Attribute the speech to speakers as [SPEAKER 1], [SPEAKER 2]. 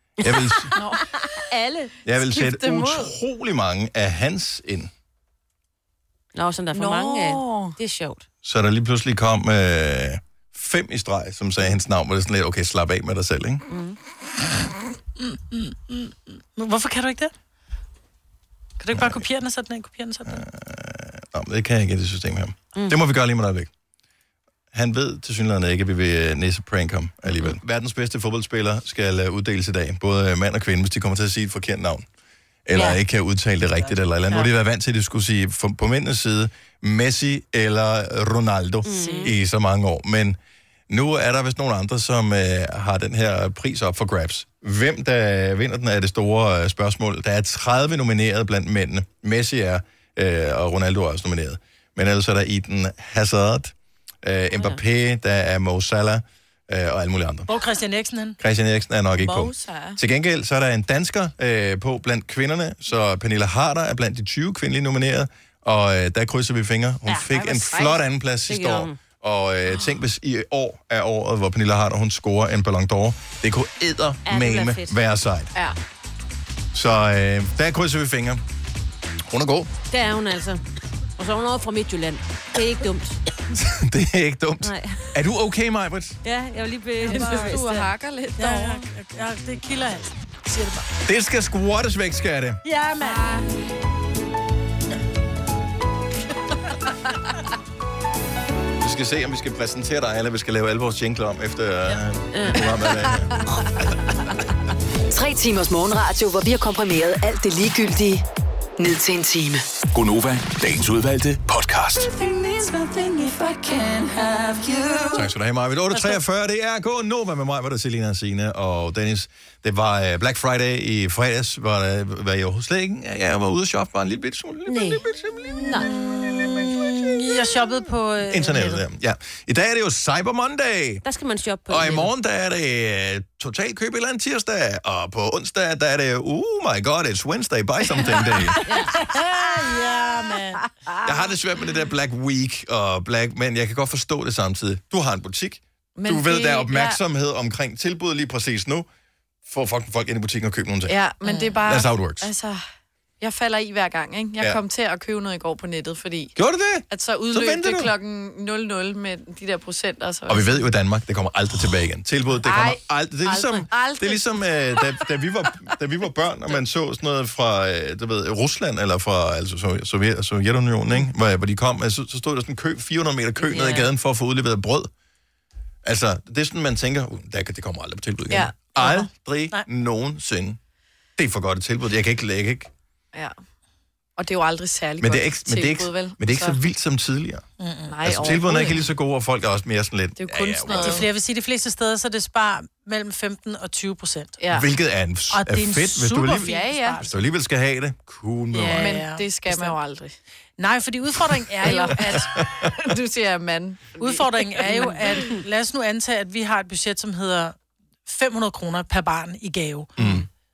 [SPEAKER 1] Jeg vil,
[SPEAKER 2] Nå, alle.
[SPEAKER 1] jeg vil
[SPEAKER 2] Skift
[SPEAKER 1] sætte
[SPEAKER 2] dem ud.
[SPEAKER 1] utrolig mange af hans ind.
[SPEAKER 3] Nå, sådan der er for
[SPEAKER 2] Nå.
[SPEAKER 3] mange af. Det er sjovt.
[SPEAKER 1] Så der lige pludselig kom øh, fem i streg, som sagde hans navn, og det er sådan lidt, okay, slap af med dig selv, ikke?
[SPEAKER 4] Men Hvorfor kan du ikke det? Kan du ikke bare kopiere den og sætte den ind, kopiere den og sætte den ind?
[SPEAKER 1] Nå, men det kan jeg ikke i det system her. Mm. Det må vi gøre lige med dig væk. Han ved til synligheden ikke, at vi vil næse prank ham alligevel. Mm. Verdens bedste fodboldspiller skal øh, uddeles i dag, både øh, mand og kvinde, hvis de kommer til at sige et forkert navn. Eller ja. ikke kan udtale det rigtigt, eller et eller andet. Ja. Nu har de været vant til, at de skulle sige for- på mændenes side, Messi eller Ronaldo mm. i så mange år. Men nu er der vist nogle andre, som øh, har den her pris op for grabs. Hvem der vinder den, er det store øh, spørgsmål. Der er 30 nomineret blandt mændene. Messi er, øh, og Ronaldo er også nomineret. Men ellers er der Eden Hazard, øh, Mbappé, der er Mo Salah øh, og alle mulige andre.
[SPEAKER 4] Hvor er Christian Eriksen hen?
[SPEAKER 1] Christian Eriksen er nok ikke på.
[SPEAKER 4] Mozart.
[SPEAKER 1] Til gengæld så er der en dansker øh, på blandt kvinderne, så Pernille Harder er blandt de 20 kvindelige nominerede, og øh, der krydser vi fingre. Hun ja, fik en flot anden plads
[SPEAKER 5] Det
[SPEAKER 1] sidste
[SPEAKER 5] gjorde
[SPEAKER 1] år.
[SPEAKER 5] hun.
[SPEAKER 1] Og øh, tænk, hvis i år er året, hvor Pernille Harder, hun scorer en Ballon d'Or. Det kunne eddermame
[SPEAKER 3] fedt.
[SPEAKER 1] være sejt.
[SPEAKER 2] Ja.
[SPEAKER 1] Så øh, der krydser vi fingre. Hun er god.
[SPEAKER 3] Det er hun altså. Og så er hun over fra Midtjylland. Det er ikke dumt.
[SPEAKER 1] det er ikke dumt.
[SPEAKER 3] Nej.
[SPEAKER 1] Er du okay, Majbert?
[SPEAKER 3] Ja, jeg vil lige blive...
[SPEAKER 4] Jeg synes, du
[SPEAKER 2] hakker lidt
[SPEAKER 4] ja, ja, ja, det kilder alt. Jeg Siger det bare.
[SPEAKER 1] Det skal squattes væk, skal det.
[SPEAKER 4] Ja, mand.
[SPEAKER 1] Vi skal se, om vi skal præsentere dig, eller vi skal lave alle vores jingler om efter... Øh, programmet. Øh.
[SPEAKER 6] Tre timers morgenradio, hvor vi har komprimeret alt det ligegyldige ned til en time.
[SPEAKER 5] Gonova, dagens udvalgte podcast.
[SPEAKER 1] Tak skal du have, Marvitt. 8.43, det er gå Nova med mig, hvor der er Selina, Signe og Dennis. Det var øh, Black Friday i fredags, øh, hvor der var jeg jo slet ikke. Jeg var ude at shoppe bare en lille bit smule.
[SPEAKER 3] Nej. Nej.
[SPEAKER 4] Jeg shoppede på... Øh,
[SPEAKER 1] Internettet, ja. ja. I dag er det jo Cyber Monday.
[SPEAKER 3] Der skal man shoppe på
[SPEAKER 1] Og i
[SPEAKER 3] nettet.
[SPEAKER 1] morgen, der er det øh, total køb et eller andet tirsdag. Og på onsdag, der er det, oh my god, it's Wednesday, buy something day.
[SPEAKER 4] ja, man.
[SPEAKER 1] Jeg har det svært med det der Black Week og Black, men jeg kan godt forstå det samtidig. Du har en butik.
[SPEAKER 2] Men
[SPEAKER 1] Men du ved,
[SPEAKER 2] det-
[SPEAKER 1] der er opmærksomhed ja. omkring tilbud lige præcis nu. Få fucking folk ind i butikken og købe nogle ting.
[SPEAKER 2] Ja, men det er bare...
[SPEAKER 1] That's how it works.
[SPEAKER 2] Altså, jeg falder i hver gang, ikke? Jeg
[SPEAKER 1] Ja.
[SPEAKER 2] ja. kom til at købe noget i går på nettet, fordi...
[SPEAKER 1] Gjorde du det?
[SPEAKER 2] At så udløb
[SPEAKER 1] ventede
[SPEAKER 2] det
[SPEAKER 1] du.
[SPEAKER 2] klokken 00 med de der procenter. Så...
[SPEAKER 1] Og vi ved jo i Danmark, det kommer aldrig tilbage igen. Tilbud, det kommer aldrig. Det er ligesom,
[SPEAKER 2] aldrig, aldrig.
[SPEAKER 1] Det er ligesom øh, da, da, vi var, da vi var børn, og man så sådan noget fra øh, du ved, Rusland, eller fra altså, Sov- Sovjet, Sovjetunionen, ikke? Hvor, hvor de kom, altså, så stod der sådan en kø, 400 meter kø yeah. ned i
[SPEAKER 2] Ja.
[SPEAKER 1] gaden for at få udleveret brød. Altså, det er sådan, man tænker, uh, der, kan- det kommer aldrig på tilbud igen.
[SPEAKER 2] Ja.
[SPEAKER 1] Aldrig Nej. nogensinde. Det er for godt et tilbud. Jeg kan ikke, jeg kan ikke.
[SPEAKER 2] Ja. Og det er jo aldrig særlig
[SPEAKER 1] Men det, er
[SPEAKER 2] godt
[SPEAKER 1] ikke, men, det er ikke,
[SPEAKER 2] tilbud, vel?
[SPEAKER 1] men det er ikke så vildt som tidligere.
[SPEAKER 2] Mm-mm. Nej,
[SPEAKER 1] altså, tilbudene er ikke
[SPEAKER 2] overhovedet
[SPEAKER 1] lige så gode, og folk er også mere sådan lidt...
[SPEAKER 2] Det er jo kun sådan
[SPEAKER 4] Det er
[SPEAKER 2] noget...
[SPEAKER 4] flere, jeg vil sige, de fleste steder, så er det spar mellem 15 og 20 procent.
[SPEAKER 1] Ja. Hvilket er en-
[SPEAKER 4] og det
[SPEAKER 1] er
[SPEAKER 4] er en
[SPEAKER 1] fedt, hvis du
[SPEAKER 4] super
[SPEAKER 1] alligevel-
[SPEAKER 4] fin
[SPEAKER 2] Ja, ja.
[SPEAKER 1] Hvis du alligevel skal have det, cool. med mig.
[SPEAKER 2] Ja, men det skal man jo aldrig.
[SPEAKER 4] Nej, fordi udfordringen er jo, at...
[SPEAKER 2] Du siger mand.
[SPEAKER 4] Udfordringen er jo, at lad os nu antage, at vi har et budget, som hedder 500 kroner per barn i gave.
[SPEAKER 7] Mm.